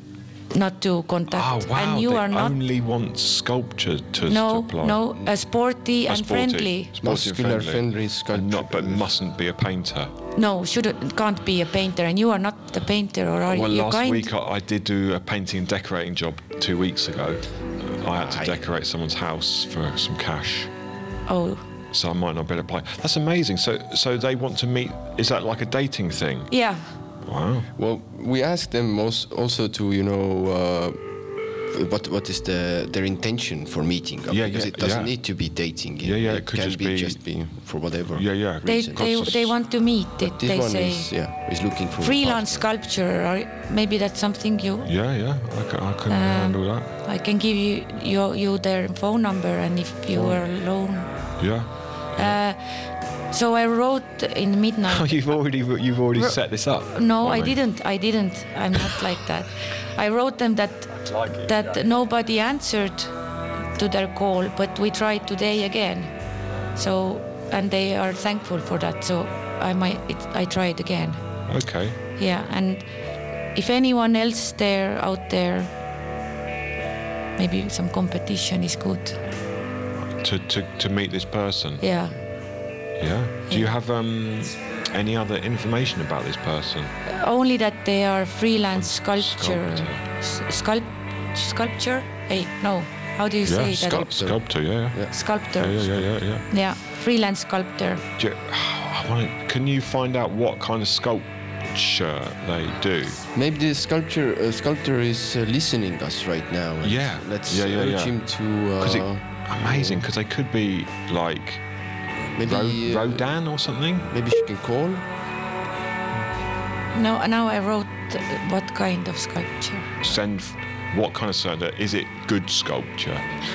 not to oh contact. wow! and you they are not. only want sculpture to, no, to apply. no, uh, sporty A and sporty- friendly. sporty and muscular, friendly sculpture. And not, but mustn't be a painter. No, shouldn't, can't be a painter, and you are not the painter, or are well, you last kind? week I, I did do a painting and decorating job two weeks ago. I had to Aye. decorate someone's house for some cash, oh, so I might not be able to apply. That's amazing. So, so they want to meet. Is that like a dating thing? yeah, Wow. Well, we asked them als- also to, you know, uh, what what is the their intention for meeting up? Yeah, because yeah, it yeah. doesn't need to be dating. Yeah, yeah, it could can just be, be- just be for whatever. Yeah, yeah. they, Reason. they, Costs us- they want to meet. They, This they one say is yeah is looking for a freelance partner. sculpture, or maybe that's something you. Yeah, yeah. I, c- I can Um, handle that. I can give you your you their phone number, and if you Oh. were alone. Uh, Yeah. So I wrote in midnight. Oh, you've already you've already Ro- set this up. No, for I me. didn't. I didn't. I'm not like that. I wrote them that that nobody answered to their call, but we tried today again. So and they are thankful for that. So I might it, I tried again. Okay. Yeah, and if anyone else there out there, maybe some competition is good. To, to, to meet this person. Yeah. Yeah. Do you have um, any other information about this person? only that they are freelance sculpture Sculptor. s- sculpt sculpture hey no how do you say that sculpt- Sculptor. Sculptor. Yeah. Yeah. sculptor Yeah. Yeah. Yeah. yeah, yeah. Yeah, freelance sculptor Do you, I want can you find out what kind of sculpture they do? Maybe the sculpture uh, sculptor is uh, listening us right now. and Yeah. let's Yeah, yeah, urge yeah. him to. Uh, Because it amazing. Because they could be like maybe Ro- uh, Rodin or something. Maybe she can call. no now i wrote uh, what kind of sculpture Send f- what kind of sculpture? Is it good sculpture?